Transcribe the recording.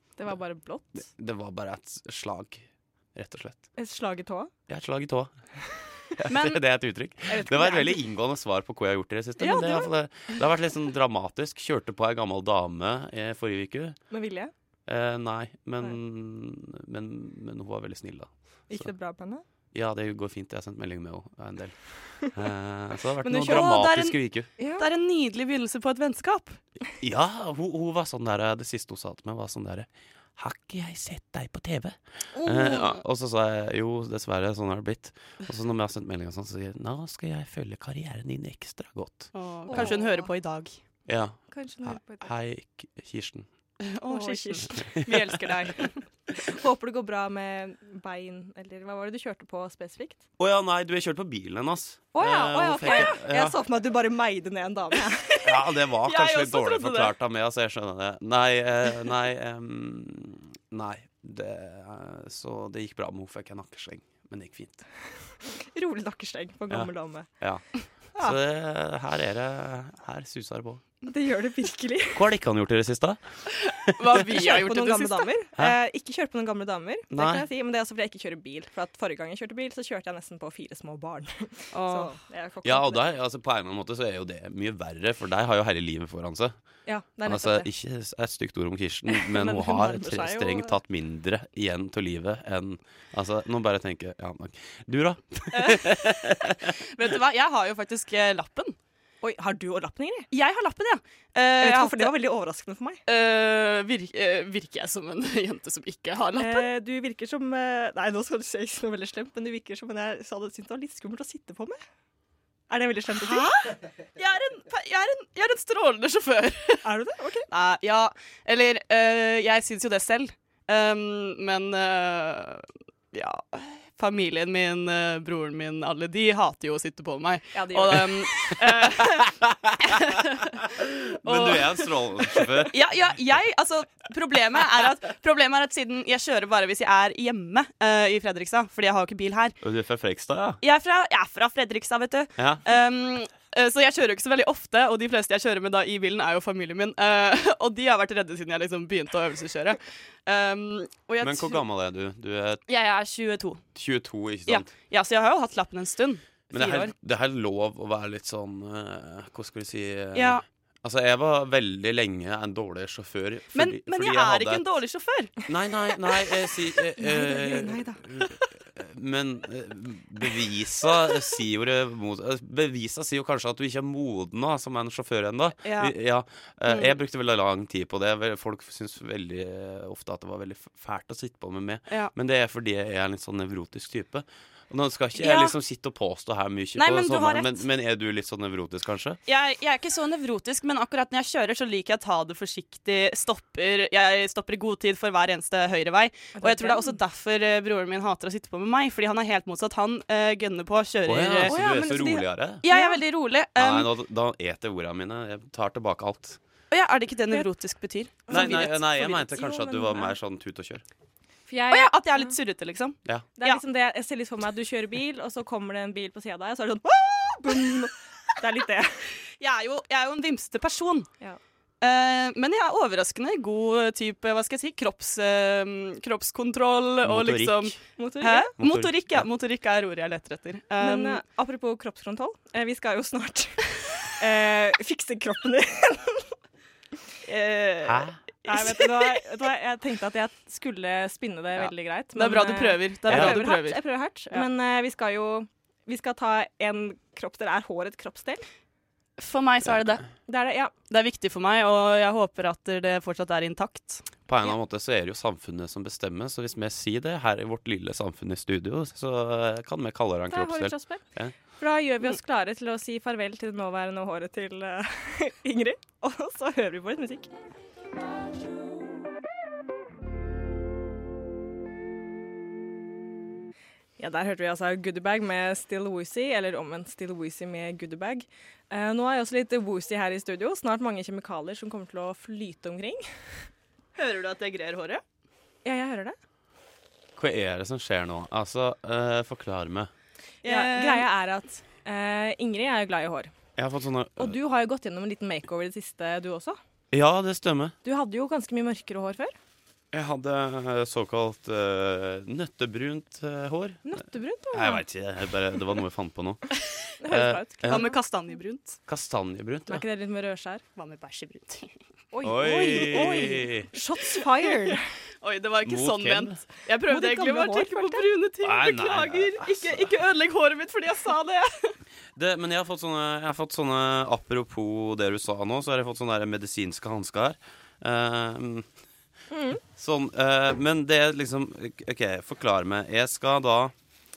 Det var bare blått. Det var bare et slag, rett og slett. Et slag i tåa. Jeg har et slag i tåa. Men- det er et uttrykk. Jeg vet ikke Det om var et er- veldig inngående svar på hva jeg har gjort i det siste. Ja, men det, det er i hvert fall- det har vært litt sånn dramatisk. Kjørte på ei gammel dame i forrige uke. Med vilje. Eh, nei, men, Men, men hun var veldig snill, da. Gikk det bra på henne? Ja, det går fint. Jeg har sendt melding med henne en del. Eh, så det har vært Men du noen kjører- Å, det er en- dramatiske uker. Ja. Det er en nydelig begynnelse på et vennskap. Ja, hun, hun var sånn der Det siste hun sa til meg, var sånn derre Har ikke jeg sett deg på TV? Eh, ja, Oh. og så sa jeg jo, dessverre, sånn har det blitt. Og så når vi har sendt melding og sånn, så sier hun nå skal jeg følge karrieren din ekstra godt. Åh, Kanskje hun hører på i dag. Ja. Kanskje hun hører på i dag. Hei, K- Kirsten. Å, Åh, Kirsten. Vi elsker deg. Håper det går bra med bein, eller hva var det du kjørte på spesifikt? Å ja, nei, du har kjørt på bilen hennes. Å ja, å ja, Eh, hun ok. fikk- ja. Jeg så for meg at du bare meide ned en dame. Ja, det var Jeg kanskje litt også dårlig trodde det. forklart av meg, altså jeg skjønner det. Nei, eh, nei, em, nei. Det, eh, så det gikk bra med henne, fikk jeg nakkesleng. Men det gikk fint. Rolig nakkesteng på en gammel dame. Ja. Så det, her er det Her suser det på. Det gjør det virkelig. Hva har dere ikke gjort i det siste? Hva vi Ikke har kjøre på gjort i noen det gamle siste. damer. Eh, Hæ? ikke kjøre på noen gamle damer, det Nei. kan jeg si. Men det er også fordi jeg ikke kjører bil. For at forrige gang jeg kjørte bil, så kjørte jeg nesten på fire små barn. Så Åh. jeg får ikke Ja, til og der, altså på en eller annen måte så er jo det mye verre, for de har jo hele livet foran seg. Ja, det er Altså, nettopp det. ikke et stygt ord om Kirsten, men, Men hun hun har nærmer tre- seg jo- strengt tatt mindre igjen til livet enn Altså, nå bare tenker jeg ja, nok. Du, da? Vet du hva, jeg har jo faktisk eh, lappen. Oi, har du og lappen, Ingrid? Jeg har lappen, ja. Eh, Jeg vet jeg ikke har hvorfor det var veldig overraskende for meg. hatt- eh, vir- eh, virker jeg som en jente som ikke har lappen? Eh, du virker som eh, Nei, nå skal du si noe veldig slemt, men du virker som en jeg sa det syntes det var litt skummelt å sitte på med. Er det veldig slemt å si? Jeg er en, jeg er en, jeg er en strålende sjåfør. Er du det? Ok. Nei, Eh, ja Eller øh, jeg syns jo det selv. Ehm, men øh, ja Familien min, øh, broren min, alle de hater jo å sitte på meg. Ja, de Og, gjør det. ehm, Men du er en strålende sjåfør. ja, ja, jeg Altså, problemet er at Problemet er at siden jeg kjører bare hvis jeg er hjemme øh, i Fredrikstad, fordi jeg har jo ikke bil her. Du er fra Frekstad, ja? Jeg er fra, jeg er fra Fredrikstad, vet du. Ja. Ehm, eh, så jeg kjører jo ikke så veldig ofte, og de fleste jeg kjører med da i bilen, er jo familien min. Eh, og de har vært redde siden jeg liksom begynte å øvelseskjøre. Ehm, og jeg Men hvor tror- gammel er du? Du er Jeg er 22. 22, ikke Ja. sant? ja, så jeg har jo hatt lappen en stund. Men det Fire her, år. det her er lov å være litt sånn eh, Hva skal vi si eh, Ja. Altså, jeg var veldig lenge en dårlig sjåfør. Fordi, Men, men fordi jeg er ikke en dårlig sjåfør. Nei, nei, nei, jeg sier eh, eh, Nei da, Men eh, bevisa sier jo det mot- eh, Bevisa sier jo kanskje at du ikke er moden da, som en sjåfør ennå. Ja. Mm. Vi- ja. Eh, Jeg brukte veldig lang tid på det. Vel, Folk syns veldig eh, ofte at det var veldig f- fælt å sitte på med meg. Ja. Men det er fordi jeg er en litt sånn nevrotisk type. Og Nå skal ikke jeg Ja. liksom sitte og påstå her mye, Nei, på men du har sommeren, men, rett. men er du litt sånn nevrotisk, kanskje? Jeg, jeg er ikke så nevrotisk, men akkurat når jeg kjører, så liker jeg å ta det forsiktig. Stopper, jeg stopper i god tid for hver eneste høyrevei. Og jeg tror det er også derfor eh, broren min hater å sitte på med meg, fordi han er helt motsatt. Han eh, gønner på, kjører Å ja, eh, så Å ja, du er men så så de- roligere? Ja, jeg er veldig rolig. Um, Nei, nå, da eter jeg ordene mine. Jeg tar tilbake alt. og ja, er det ikke det nevrotisk betyr? Nei, nei, Forvirret, nei jeg forvirret. mente kanskje Jo, at du men- var mer sånn tut og kjør. For jeg, Å ja, at jeg er litt surrete, liksom. Ja. Det er Ja. liksom det, jeg ser litt for meg at du kjører bil, og så kommer det en bil på sida av deg, og så er det sånn «Åh!» Boom! Det er litt det. Jeg er jo, jeg er jo en vimsete person. Ja. Eh, men jeg er overraskende god eh, type, hva skal jeg si, kropps, eh, kroppskontroll og Motorikk. liksom Motor, Hæ? ja. Motorikk, Motorikk, ja. Motorikk er ordet jeg leter etter. Um, Men eh, apropos kroppskontroll, eh, vi skal jo snart eh, fikse kroppen din. Eh, Hæ? Nei, vet du, hva, vet du hva, jeg tenkte at jeg skulle spinne det Ja. veldig greit. det er bra men, du eh, prøver. Det er Ja. bra Jeg du prøver hardt, prøver. jeg prøver hardt Ja. men eh, vi skal jo vi skal ta en kroppsdel. Er hår et kroppsdel? For meg så er det det. Det er det, ja. Det er viktig for meg, og jeg håper at det fortsatt er intakt. På en eller annen måte så er det jo samfunnet som bestemmer, så hvis vi sier det her i vårt lille samfunn i studio, så eh, kan vi kalle det en Det er hår et kroppsdel. kroppsdel. Ja. For da gjør vi oss klare til å si farvel til det nåværende håret til eh, Ingrid, og så hører vi på litt musikk. Ja, Der hørte vi altså Goodiebag med Still Woozy, eller omvendt Still Woozy med Goodiebag. Eh, nå er jeg også litt woozy her i studio. Snart mange kjemikalier som kommer til å flyte omkring. Hører du at jeg grer håret? Ja, jeg hører det. Hva er det som skjer nå? Altså, eh, forklar meg. Ja, greia er at eh, Ingrid er jo glad i hår. Jeg har fått sånne eh, Og du har jo gått gjennom en liten makeover i det siste, du også. Ja, det stemmer. Du hadde jo ganske mye mørkere hår før. Jeg hadde eh, såkalt eh, nøttebrunt eh, hår. Nøttebrunt. da. Jeg veit ikke, jeg bare, det var noe jeg fant på nå. Det høres bra ut. Eh, Hva ja, med kastanjebrunt? kastanjebrunt, Er ja. ikke det litt med rødskjær? Hva med bæsjebrunt? Oi, Oi! Shots fired! Oi, det var ikke Mot sånn hvem? ment. Jeg Mot prøvde ditt egentlig gamle bare å hår, tenke på brune ting. Nei, nei, nei, altså. Beklager. Ikke, ikke ødelegg håret mitt fordi jeg sa det. Det, men jeg har, fått sånne, jeg har fått sånne Apropos det du sa nå, så har jeg fått sånne der medisinske hansker her. Ehm, Sånn, eh, men det er liksom OK, forklar meg. Jeg skal da